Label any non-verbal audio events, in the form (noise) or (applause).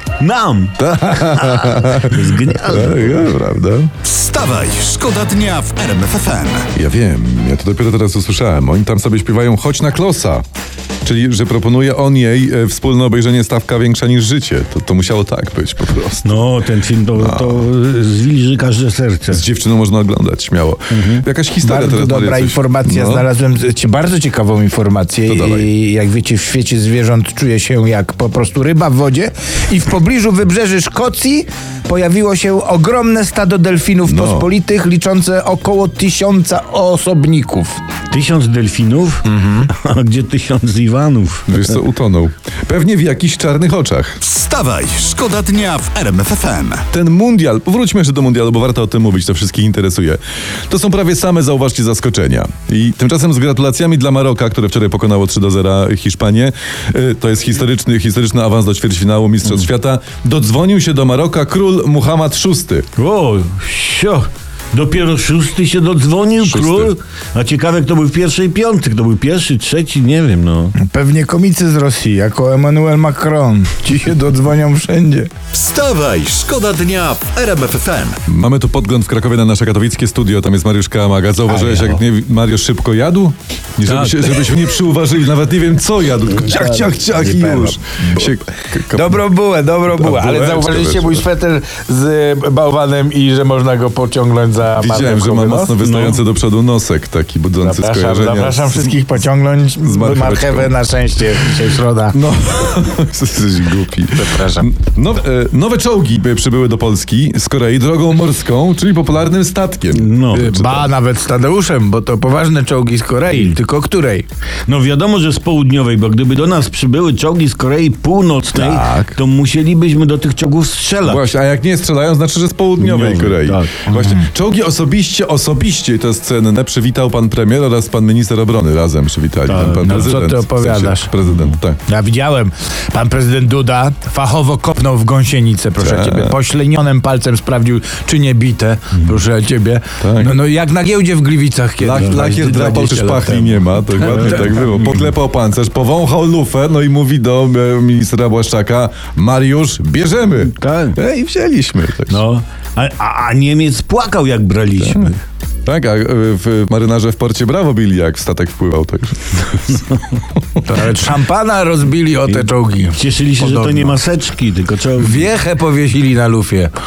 Nam! to jest genialne. Tak, ja, prawda? Wstawaj, szkoda dnia w RMF FM. Ja wiem, ja to dopiero teraz usłyszałem. Oni tam sobie śpiewają Chodź na klosa. Czyli, że proponuje on jej e, wspólne obejrzenie stawka większa niż życie. To, to musiało tak być po prostu. No, ten film to, to zwilży każde serce. Z dziewczyną można oglądać, śmiało. Jakaś historia Mhm. Bardzo teraz dobra Maria, coś- informacja. No. Znalazłem cie- bardzo ciekawą To informację. dawaj. I jak wiecie, w świecie zwierząt czuje się jak po prostu ryba w wodzie. I w pobliżu wybrzeży Szkocji pojawiło się ogromne stado delfinów No. pospolitych liczące około tysiąca osobników. Tysiąc delfinów? (laughs) A gdzie tysiąc Iwanów? Wiesz co, utonął. Pewnie w jakichś czarnych oczach. Wstawaj, szkoda dnia w RMF FM. Ten mundial, wróćmy jeszcze do mundialu, bo warto o tym mówić, to wszystkich interesuje. To są prawie same, zauważcie, zaskoczenia. I tymczasem z gratulacjami dla Maroka, które wczoraj pokonało 3 do 0 Hiszpanię. Y, To jest historyczny, historyczny awans do ćwierćfinału Mistrzostw Mhm. Świata. Dodzwonił się do Maroka król Muhammad VI. O, sio. Dopiero szósty się dodzwonił Szósty. król. A ciekawe, kto był w pierwszej piąty, kto był pierwszy, trzeci, nie wiem, no. Pewnie komicy z Rosji, jako Emmanuel Macron. Ci się dodzwonią wszędzie. Wstawaj, szkoda dnia w RMF FM. Mamy tu podgląd w Krakowie na nasze katowickie studio, tam jest Mariusz Kamaga. Zauważyłeś, jak nie, Mariusz szybko jadł? I żeby się, żebyśmy nie przyuważyli, nawet nie wiem co jadł. Tylko Ciach, ciach, ciach i Nie już. Się, k- Dobrą bułę, dobrą bułę. Ale bułeczka zauważyliście mój weszła. sweter z y, bałwanem i że można go pociągnąć za Widziałem, manewr że ma kobylos? mocno wystający do przodu nosek, taki budzący Zapraszam, skojarzenia. zapraszam wszystkich pociągnąć z marcheweczką. marchewę na szczęście. Dzisiaj środa. No, (laughs) jesteś głupi. Przepraszam. No, e, nowe czołgi by przybyły do Polski z Korei drogą morską, czyli popularnym statkiem. No, Ba, nawet z Tadeuszem, bo to poważne czołgi z Mm. Korei, tylko której? no wiadomo, że z południowej, bo gdyby do nas przybyły czołgi z Korei Północnej, Tak. to musielibyśmy do tych czołgów Tak. strzelać. Właśnie, a jak nie strzelają, znaczy, że z południowej Południowej, Korei. tak. Właśnie, Mhm. czołgi osobiście, osobiście, i to jest cenne, przywitał pan premier oraz pan minister obrony razem przywitali. Ten pan no, co prezydent. ty w sensie opowiadasz? prezydent, tak. Ja widziałem, pan prezydent Duda fachowo kopnął w gąsienicę, proszę Tak. ciebie. Poślenionym palcem sprawdził, czy nie bite, proszę ciebie. Mm. Tak. No, no jak na giełdzie w Gliwicach kiedy. Lak, lakier 20 drapał, lat czy temu. pachli nie ma, to dokładnie tak było. Poklepał pancerz, powąchał lufę, no i mówi do e, ministra Błaszczaka, Mariusz, bierzemy. Tak. E, I wzięliśmy. Tak, No. A, a, a Niemiec płakał, jak braliśmy. tak a e, w, marynarze w porcie brawo bili, jak statek wpływał. Tak. To Nawet szampana rozbili o te czołgi. Cieszyli się, że to Podobno. nie maseczki, tylko czołgi. Wiechę powiesili na lufie.